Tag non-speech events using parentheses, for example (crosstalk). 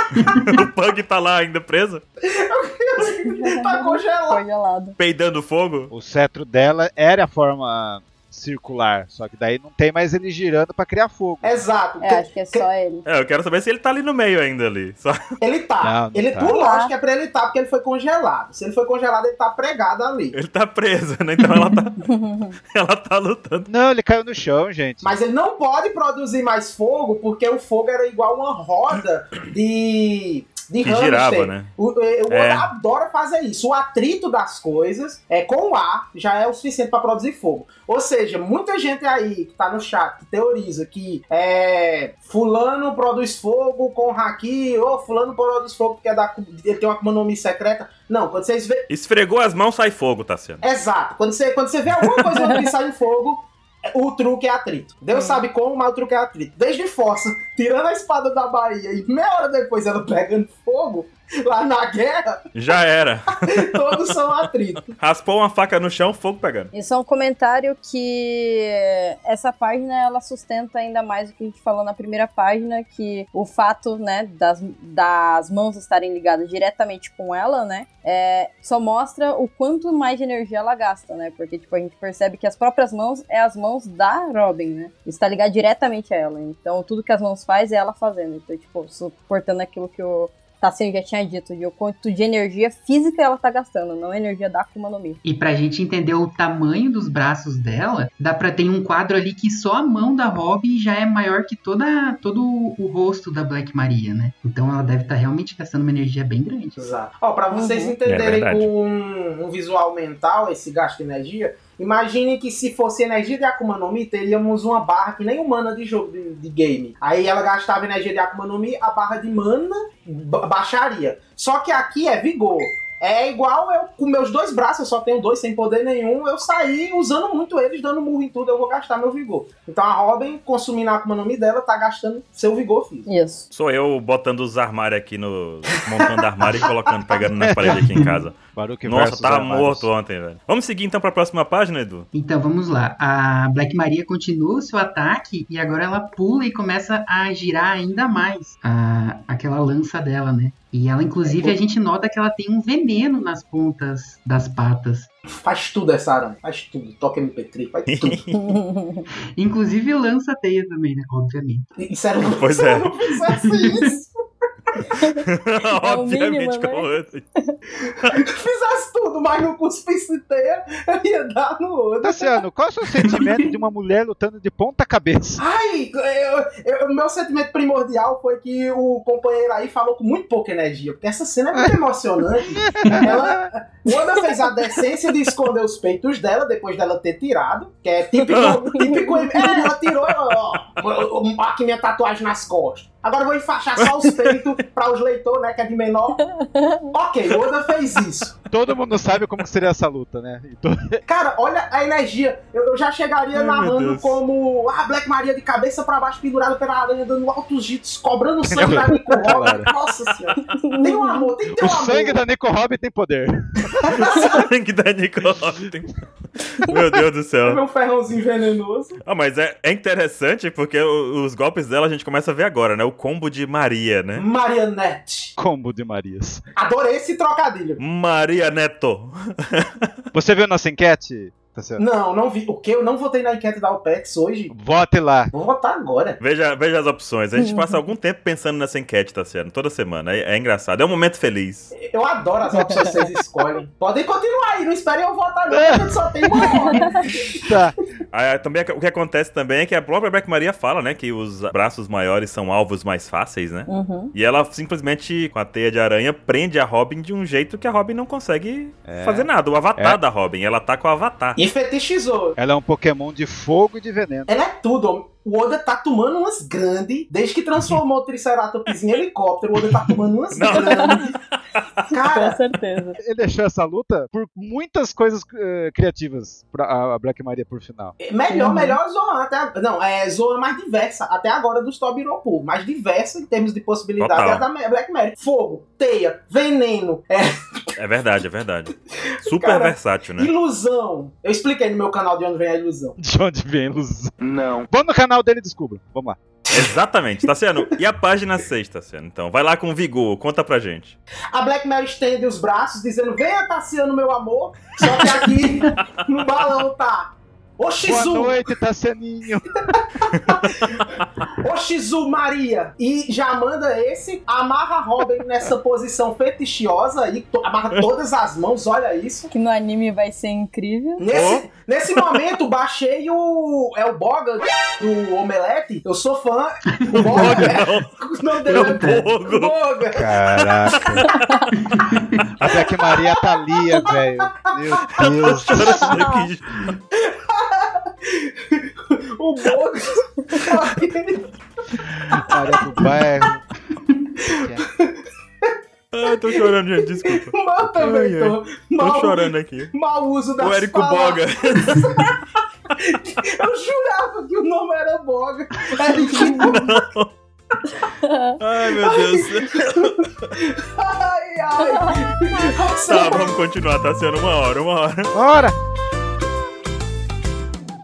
o Pug tá lá ainda preso, (laughs) (laughs) tá congelado. Congelado. peidando fogo? O cetro dela era a forma circular, só que daí não tem mais ele girando pra criar fogo. Exato. É, acho que é só ele. É, eu quero saber se ele tá ali no meio ainda ali. Só... (laughs) Ele tá. Não, não ele, tá. por Tá. lógica, é pra ele tá, porque ele foi congelado. Se ele foi congelado, ele tá pregado ali. Ele tá preso, né? Então ela tá, (laughs) (laughs) ela tá lutando. Não, ele caiu no chão, gente. Mas ele não pode produzir mais fogo, porque o fogo era igual uma roda de. De Que hamster. girava, né? O, é, o É. Oda adora fazer isso. O atrito das coisas é com o ar já é o suficiente para produzir fogo. Ou seja, muita gente aí que tá no chat que teoriza que é, fulano produz fogo com haki, ou fulano produz fogo porque é da, ele tem uma Akuma no Mi secreta. Não, quando vocês vê, Esfregou as mãos, sai fogo, Tassiano. Exato. Quando você, quando você vê alguma coisa no sai em fogo, o truque é atrito. Deus sabe como, mas o truque é atrito. Desde força, tirando a espada da Bahia e meia hora depois ela pegando fogo, lá na guerra, Já era. todos são atrito. Raspou uma faca no chão, fogo pegando. Isso é um comentário que essa página ela sustenta ainda mais o que a gente falou na primeira página, que o fato né, das, das mãos estarem ligadas diretamente com ela, né? é, só mostra o quanto mais de energia ela gasta, né? Porque tipo, a gente percebe que as próprias mãos é as mãos da Robin, né? Está ligado diretamente a ela. Então tudo que as mãos faz é ela fazendo. Então, tipo, suportando aquilo que o. Tassi já tinha dito, de o quanto de energia física ela tá gastando, não energia da Akuma no Mi. E pra gente entender o tamanho dos braços dela, dá pra ter um quadro ali que só a mão da Robin já é maior que toda, todo o rosto da Black Maria, né? Então ela deve estar realmente gastando uma energia bem grande. Exato. Ó, pra vocês Uhum. É entenderem verdade. com um, um visual mental, esse gasto de energia, imagine que se fosse energia de Akuma no Mi, teríamos uma barra que nem humana de jogo, de, de game. Aí ela gastava energia de Akuma no Mi, a barra de mana ba- baixaria. Só que aqui é vigor. É igual eu com meus dois braços, eu só tenho dois sem poder nenhum. Eu saí usando muito eles, dando murro em tudo, eu vou gastar meu vigor. Então a Robin, consumindo a Akuma no Mi dela, tá gastando seu vigor físico. Isso. Sou eu botando os armários aqui no. montando armário e colocando, pegando na parede aqui em casa. Baruque Nossa, versus tava armários. morto ontem, velho. Vamos seguir então pra próxima página, Edu? Então vamos lá. A Black Maria continua o seu ataque e agora ela pula e começa a girar ainda mais a- aquela lança dela, né? E ela, inclusive, a gente nota que ela tem um veneno nas pontas das patas. Faz tudo essa aranha, faz tudo. Toca MP3, faz tudo. Inclusive lança teia também, né? Obviamente. Isso era um... Pois se é. eu não fizesse isso, o mínimo, Obviamente né? com fizesse tudo, mas não cuspisse inteiro, eu ia dar no outro. Tassiano, qual é o seu sentimento de uma mulher lutando de ponta cabeça? Ai, eu- eu- o meu sentimento primordial foi que o companheiro aí falou com muito pouca energia, porque essa cena é muito emocionante. Ela, o Oda fez a decência de (laughs) esconder os peitos dela depois dela ter tirado, que é típico. típico é, ela tirou, ó, Eu- eu- Aqui minha tatuagem nas costas. Agora eu vou enfaixar só os peitos pra os leitores, né? Que é de menor. Ok, o Oda fez isso. Todo mundo sabe como seria essa luta, né? E to- Cara, olha a energia. Eu, eu já chegaria Ai, meu narrando Deus. como a Black Maria de cabeça pra baixo, pendurada pela aranha, dando altos jitos, cobrando (laughs) sangue da Nico Robin. Nossa senhora. Tem um amor, tem que ter um O amor. sangue da Nico Robin tem poder. sangue da Nicole Robin. Meu Deus do É céu. Meu ferrãozinho venenoso. Ah, mas é, é interessante porque o- os golpes dela a gente começa a ver agora, né? O combo de Maria, né? Marionete. Combo de Marias. Adorei esse trocadilho. Maria Neto. Você viu nossa enquete? Tassiano? Não, não vi. O que? Eu não votei na enquete da OPEX hoje. Vote lá. Vou votar agora. Veja, veja as opções. A gente passa algum tempo pensando nessa enquete, tá sendo? Toda semana. É, é engraçado. É um momento feliz. Eu adoro as opções que vocês escolhem. Podem continuar aí, não esperem eu votar, (laughs) não, porque eu só tenho uma hora. Tá. Ah, também, o que acontece também é que a própria Black Maria fala, né? Que os braços maiores são alvos mais fáceis, né? Uhum. E ela simplesmente, com a teia de aranha, prende a Robin de um jeito que a Robin não consegue fazer nada. O avatar da Robin, ela tá com o avatar. É. E fetichizou. Ela é um Pokémon de fogo e de veneno. Ela é tudo. homem. O Oda tá tomando umas grandes. Desde que transformou o Triceratops em helicóptero, o Oda tá tomando umas Não. grandes. Com Cara, certeza. Ele deixou essa luta por muitas coisas eh, criativas pra a- a Black Maria por final. é melhor, Uhum. melhor zona. Até, não, é zona mais diversa até agora dos Tobiropu. Mais diversa em termos de possibilidade Total. é a da Ma- Black Mary. Fogo, teia, veneno, é, É verdade, é (laughs) verdade. Super Cara, versátil, né? ilusão. Eu expliquei no meu canal de onde vem a ilusão. De onde vem a ilusão? Não. Vamos no canal dele e descubra. Vamos lá. Exatamente, tá sendo. E a página 6, tá sendo. Então, vai lá com vigor, conta pra gente. A Black Mary estende os braços, dizendo: Venha, Tassiano, meu amor. Só que aqui (laughs) no balão tá. Boa Oxizu, noite, Tassianinho. Oxizu Maria. E já manda esse, amarra Robin (laughs) nessa posição fetichiosa aí, to- amarra todas as mãos, olha isso. Que no anime vai ser (laughs) incrível. Nesse, nesse momento, baixei o. É o Boga do Omelete. Eu sou fã. O Boga. Não, O nome dele é não, Bogo. (laughs) Boga. Caraca. A Black Maria (laughs) Thalia, velho. (laughs) Meu Deus. (laughs) O Boga. Maria do bairro. Ai, tô chorando, gente, desculpa. Mal também, Ai, ai. tô. Mal, Tô chorando aqui. Mal uso da O Érico Boga. Eu jurava que o nome era Boga. Eric- Ai, meu Deus. ai, ai. Tá, vamos continuar, tá sendo uma hora, uma hora. Bora!